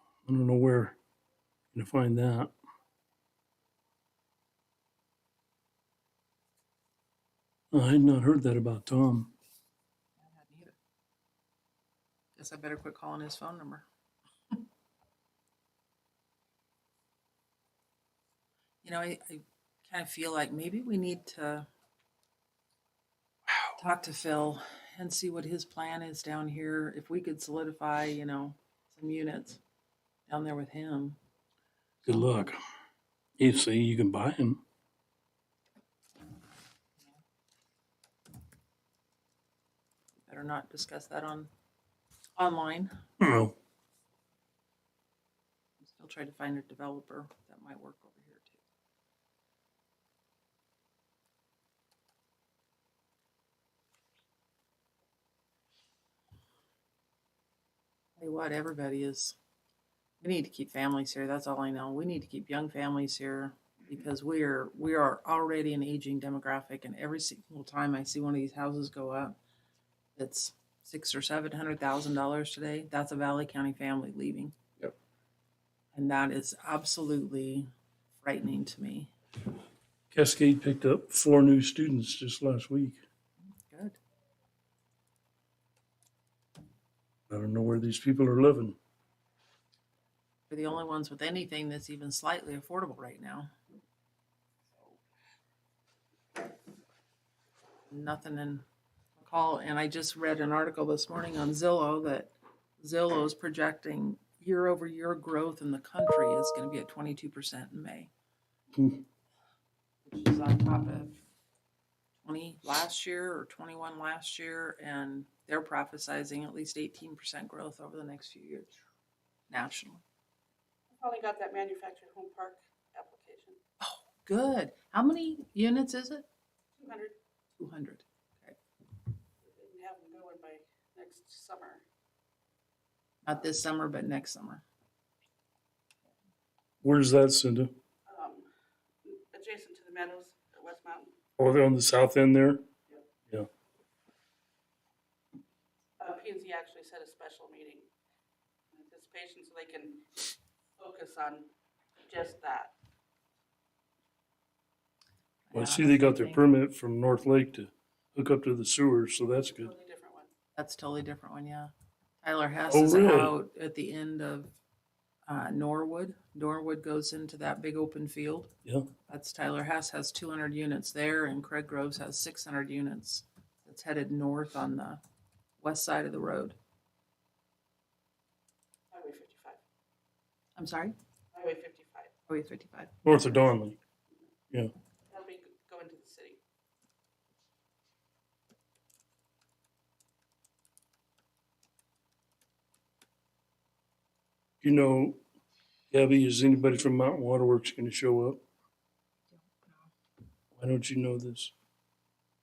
I don't know where to find that. I had not heard that about Tom. I hadn't either. Guess I better quit calling his phone number. You know, I, I kind of feel like maybe we need to talk to Phil and see what his plan is down here. If we could solidify, you know, some units down there with him. Good luck. You see, you can buy him. Better not discuss that on, online. No, I'm still trying to find a developer that might work over here too. Tell you what, everybody is, we need to keep families here, that's all I know. We need to keep young families here because we're, we are already an aging demographic and every single time I see one of these houses go up, it's six or seven hundred thousand dollars today, that's a Valley County family leaving. And that is absolutely frightening to me. Cascade picked up four new students just last week. Good. I don't know where these people are living. They're the only ones with anything that's even slightly affordable right now. Nothing in McCall. And I just read an article this morning on Zillow that Zillow is projecting year over year growth in the country is going to be at 22% in May, Hmm. which is on top of 20 last year or 21 last year. And they're prophesizing at least 18% growth over the next few years nationally. I finally got that manufactured home park application, Good. How many units is it? two hundred, Two hundred. and have them going by next summer. Not this summer, but next summer. Where's that, Cinda? Um, adjacent to the meadows at West Mountain. Oh, they're on the south end there? Uh, P and Z actually set a special meeting in anticipation so they can focus on just that. Well, I Yeah, see they got their think permit from North Lake to hook up to the sewer, so that's good. Totally different one. That's totally different one, yeah. Tyler Hess Oh, is really? out at the end of uh, Norwood. Norwood goes into that big open field. Yeah. That's Tyler Hess has two hundred units there and Craig Groves has six hundred units. It's headed north on the west side of the road. Highway fifty-five, I'm sorry? Highway fifty-five. Oh, you fifty-five. North of Donley. That'll be g- going to the city. You know, Gabby, is anybody from Mountain Waterworks going to show up? Why don't you know this?